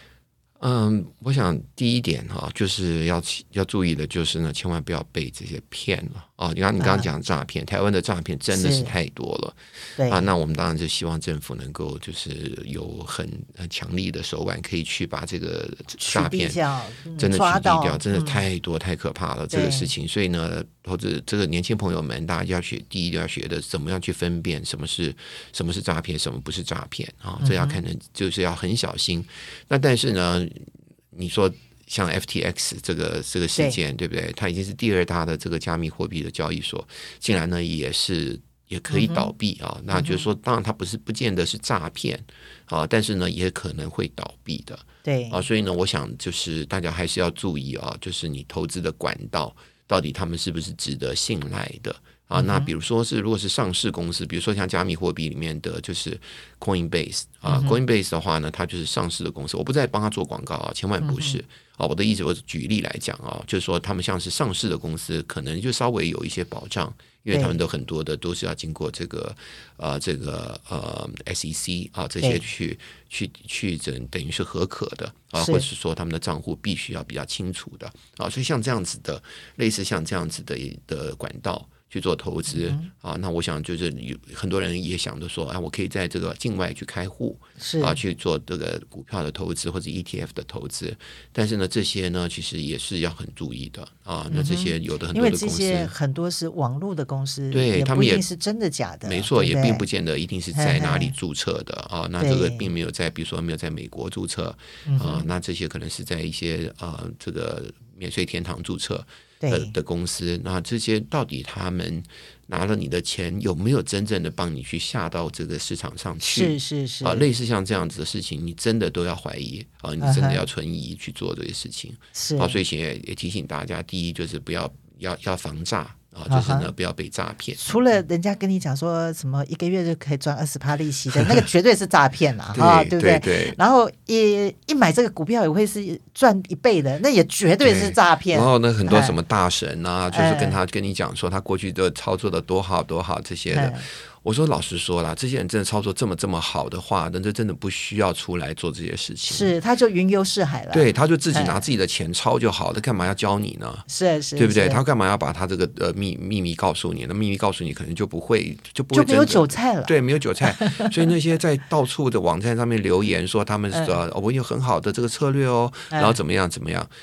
嗯，我想第一点哈、就是要要注意的，就是呢，千万不要被这些骗了啊！你刚你刚刚讲诈骗，台湾的诈骗真的啊是是太多了。对，啊，那我们当然就希望政府能够就是有很很强力的手腕，可以去把这个去诈比骗较嗯真的去抓低到调，真的嗯太多太可怕了这对个事情。所以呢，或者这个年轻朋友们，大家要学第一要学的，怎么样去分辨什么是什么是诈骗，什么不是诈骗啊？这要看人，就是要很小心。那但是呢，你说。像 FTX 这个这个对事件，对不对？它已经是第二大的这个加密货币的交易所，竟然呢也是也可以倒闭啊、嗯那就是说，当然它不是不见得是诈骗啊，但是呢也可能会倒闭的。对啊，所以呢，我想就是大家还是要注意啊，就是你投资的管道到底他们是不是值得信赖的啊？嗯那比如说是如果是上市公司，比如说像加密货币里面的就是 Coinbase 啊、c 嗯 o i n b a s e 的话呢，它就是上市的公司，我不再帮他做广告啊，千万不嗯是。啊，我的意思，我举例来讲啊，就是说他们像是上市的公司，可能就稍微有一些保障，因为对他们都很多的都是要经过这个呃这个呃 SEC 啊这对些去去去等等于是合可的啊，是或者是说他们的账户必须要比较清楚的啊，所以像这样子的类似像这样子的的管道。去做投资、嗯啊，那我想就是有很多人也想着说，啊，我可以在这个境外去开户，是啊去做这个股票的投资或者 ETF 的投资，但是呢，这些呢其实也是要很注意的啊。那这些有的很嗯因多为的这公司，些呃很多是网络的公司，对也他不们一也定是真的假的，没错，对也对并不见得一定是在哪 嘿里嘿注册的啊。那这个对并没有在，比如说没有在美国注册嗯啊，那这些可能是在一些呃这个免税天堂注册的对的公司。那这些到底他们拿了你的钱，有没有真正的帮你去下到这个市场上去？是是是啊，类似像这样子的事情，你真的都要怀疑啊，你真嗯哼的要存疑去做这些事情。是啊，所以也也提醒大家，第一就是不要要要防诈啊，就是嗯呢哼不要被诈骗。除了人家跟你讲说什么一个月就可以赚二十趴利息的 那个，绝对是诈骗啦，哈，啊对对不对？对。然后一一买这个股票也会是赚一倍的，那也绝对是诈骗然。后呢，很多哎什么大神啊，就哎是跟他跟你讲说他过去的操作的多好多好这些的哎。我说老实说啦，这些人真的操作这么这么好的话，那就真的不需要出来做这些事情。，是，他就云游四海了。对，他就自己哎拿自己的钱抄就好了，干嘛要教你呢？是，是是，对不对？他干嘛要把他这个呃秘秘密告诉你？那秘密告诉你，可能就不会就不就会没有真的韭菜了。对，没有韭 菜，所以那些在到处的网站上面留言说他们嗯呃、哦我有很好的这个策略哦，嗯然后怎么样怎么样，